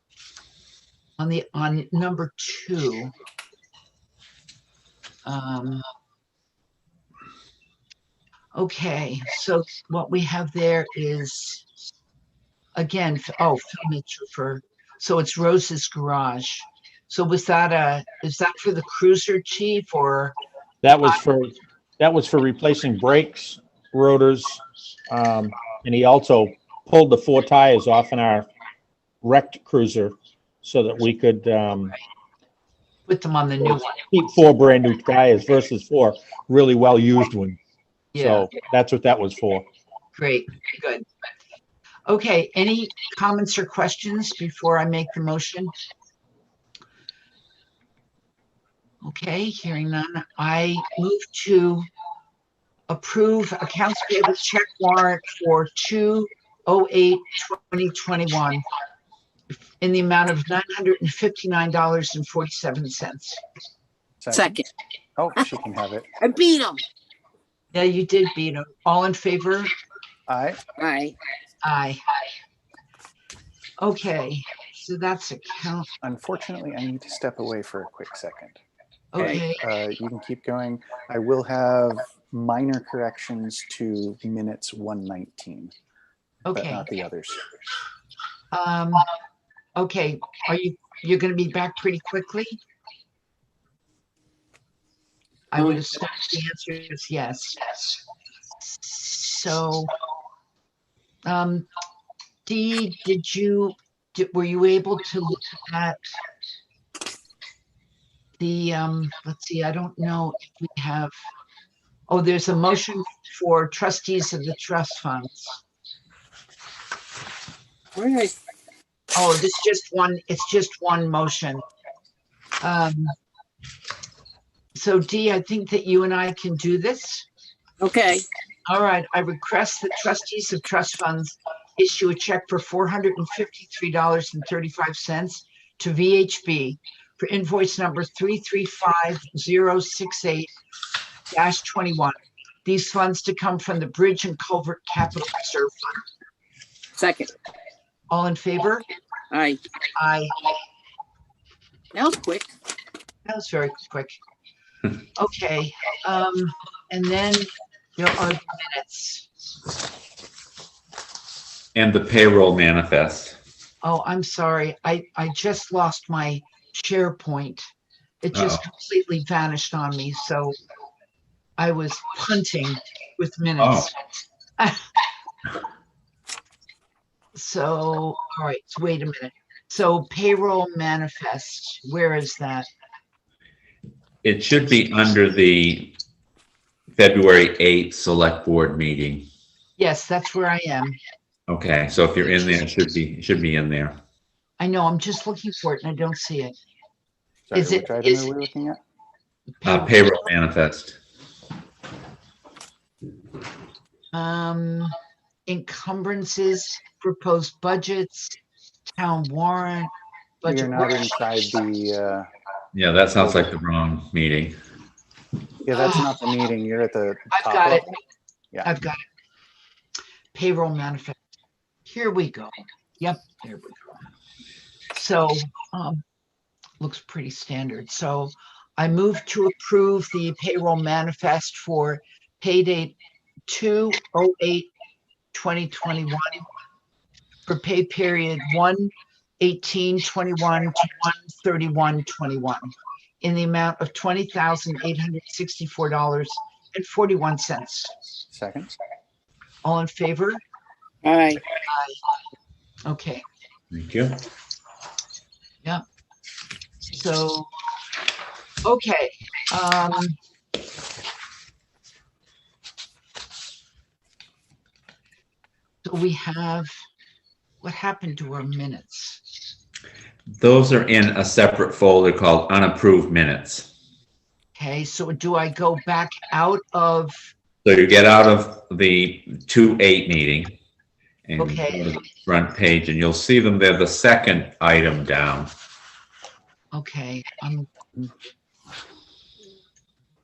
on the, on number two. Um, Okay, so what we have there is, again, f- oh, furniture for, so it's Rose's Garage. So was that a, is that for the cruiser chief or, That was for, that was for replacing brakes, rotors, um, and he also pulled the four tires off in our wrecked cruiser so that we could, um, put them on the new one? keep four brand new tires versus four really well-used ones. Yeah, So that's what that was for. great, good. Okay, any comments or questions before I make the motion? Okay, hearing none, I move to approve accounts payable check warrant for two oh eight twenty twenty-one in the amount of nine hundred and fifty-nine dollars and forty-seven cents. Second. Oh, she can have it. I beat him. Yeah, you did beat 'em. All in favor? Aye. Aye. Aye. Okay, so that's a count. Unfortunately, I need to step away for a quick second. Okay, Uh, you can keep going. I will have minor corrections to minutes 119, but okay. not the others. Um, okay, are you, you're gonna be back pretty quickly? I would assume the answer is yes. So, um, Dee, did you, did, were you able to look at the, um, let's see, I don't know if we have, oh, there's a motion for trustees of the trust funds. Where is, Oh, this just one, it's just one motion. Um, So Dee, I think that you and I can do this. okay, All right, I request that trustees of trust funds issue a check for four hundred and fifty-three dollars and thirty-five cents to VHB for invoice number three three five zero six eight twenty-one. These funds to come from the Bridge and Culvert Capital Reserve Fund. second. All in favor? Aye. Aye. That was quick. That was very quick. Okay, um, and then there are the minutes. And the payroll manifest. Oh, I'm sorry. I, I just lost my SharePoint. It just Uh-oh. completely vanished on me, so I was punting with minutes. Oh. So, all right, so wait a minute. So payroll manifest, where is that? It should be under the February 8th Select Board meeting. Yes, that's where I am. Okay, so if you're in there, it should be, it should be in there. I know, I'm just looking for it and I don't see it. Sorry, Is it- which item is- are we looking at? Uh, Payroll manifest. Um, encumbrances, proposed budgets, town warrant, We are budget not workshop. inside the, uh, Yeah, that sounds like the wrong meeting. yeah, that's not the meeting. You're at the I've top got it. level. Yeah. I've got it. Payroll manifest. Here we go. Yep, there we go. So, um, looks pretty standard. So I move to approve the payroll manifest for pay date two oh eight twenty twenty-one for pay period one eighteen twenty-one to one thirty-one twenty-one in the amount of twenty thousand eight hundred sixty-four dollars and forty-one cents. Second. All in favor? Aye. Okay, Thank you. so, okay, um. So we have, what happened to our minutes? Those are in a separate folder called unapproved minutes. Okay, so do I go back out of, So you get out of the 2-8 meeting and go Okay. to the front page, and you'll see them. They're the second item down. okay, um.